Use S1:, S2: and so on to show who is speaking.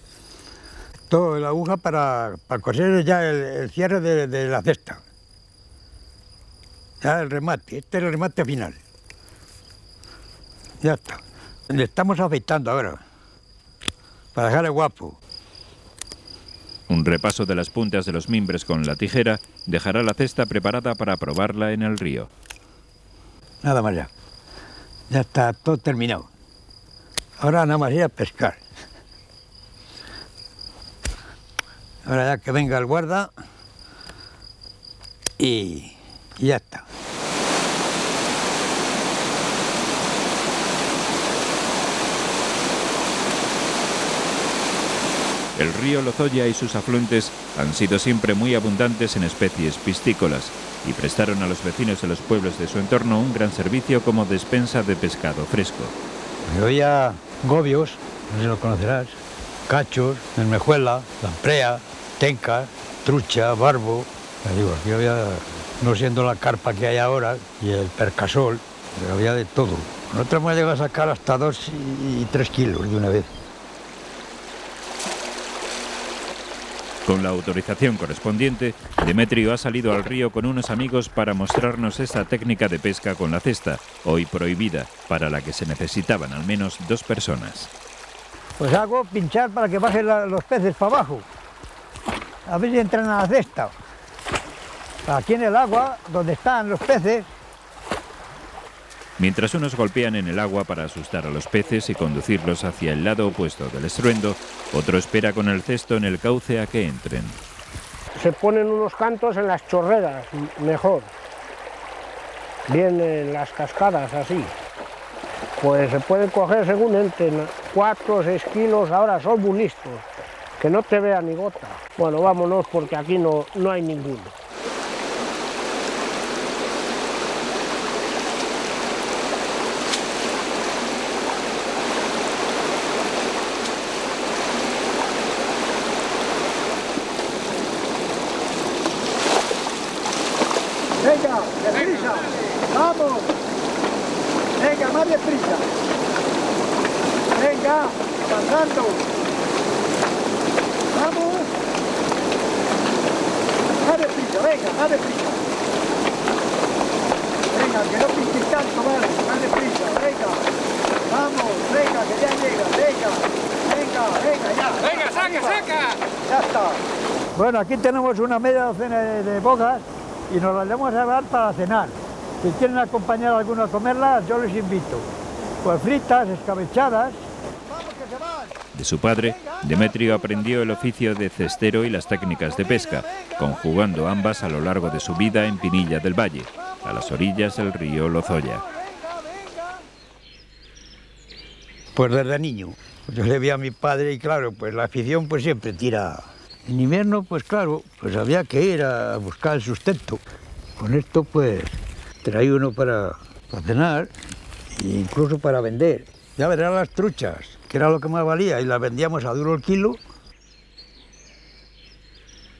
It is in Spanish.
S1: Todo la aguja para, para coser ya el, cierre de, de la cesta. Ya el remate, este es el remate final. Ya está. Le estamos afeitando ahora, para dejarle guapo.
S2: Un repaso de las puntas de los mimbres con la tijera dejará la cesta preparada para probarla en el río.
S1: Nada más ya. Ya está todo terminado. Ahora nada más ir a pescar. Ahora ya que venga el guarda y ya está.
S2: El río Lozoya y sus afluentes han sido siempre muy abundantes en especies piscícolas y prestaron a los vecinos de los pueblos de su entorno un gran servicio como despensa de pescado fresco.
S1: Yo había gobios, no sé si lo conocerás, cachos, mermejuela, lamprea, tenca, trucha, barbo. Ya digo, aquí había, no siendo la carpa que hay ahora, y el percasol, había de todo. Nosotros hemos llegado a sacar hasta dos y tres kilos de una vez.
S2: Con la autorización correspondiente, Demetrio ha salido al río con unos amigos para mostrarnos esta técnica de pesca con la cesta, hoy prohibida, para la que se necesitaban al menos dos personas.
S1: Pues hago pinchar para que bajen los peces para abajo. A ver si entran a la cesta. Aquí en el agua, donde están los peces,
S2: Mientras unos golpean en el agua para asustar a los peces y conducirlos hacia el lado opuesto del estruendo, otro espera con el cesto en el cauce a que entren.
S3: se ponen unos cantos en las chorreras, mejor. Bien en las cascadas, así. Pues se pueden coger según entren, 4 o 6 kilos, ahora son muy listos, que no te vea ni gota. Bueno, vámonos porque aquí no, no hay ninguno.
S1: Venga, deprisa, vamos. Venga, más deprisa. Venga, avanzando. Vamos. Más deprisa, venga, más deprisa. Venga, que no pinches tanto, vale, más deprisa, venga. Vamos, venga, que ya llega, venga. Venga, venga, ya.
S4: Venga, saca, saca.
S1: Ya está. Bueno, aquí tenemos una media docena de, de bogas y nos las vamos a llevar para cenar. Si quieren acompañar a alguno a comerlas, yo les invito. Pues fritas, escabechadas. ¡Vamos que se van!
S2: De su padre, Demetrio aprendió el oficio de cestero y las técnicas de pesca, conjugando ambas a lo largo de su vida en Pinilla del Valle, a las orillas del río Lozoya.
S1: Pues desde niño. Yo le vi a mi padre y claro, pues la afición pues siempre tira. En invierno, pues claro, pues había que ir a buscar el sustento. Con esto pues traía uno para, para cenar e incluso para vender. Ya verán las truchas, que era lo que más valía, y las vendíamos a duro el kilo.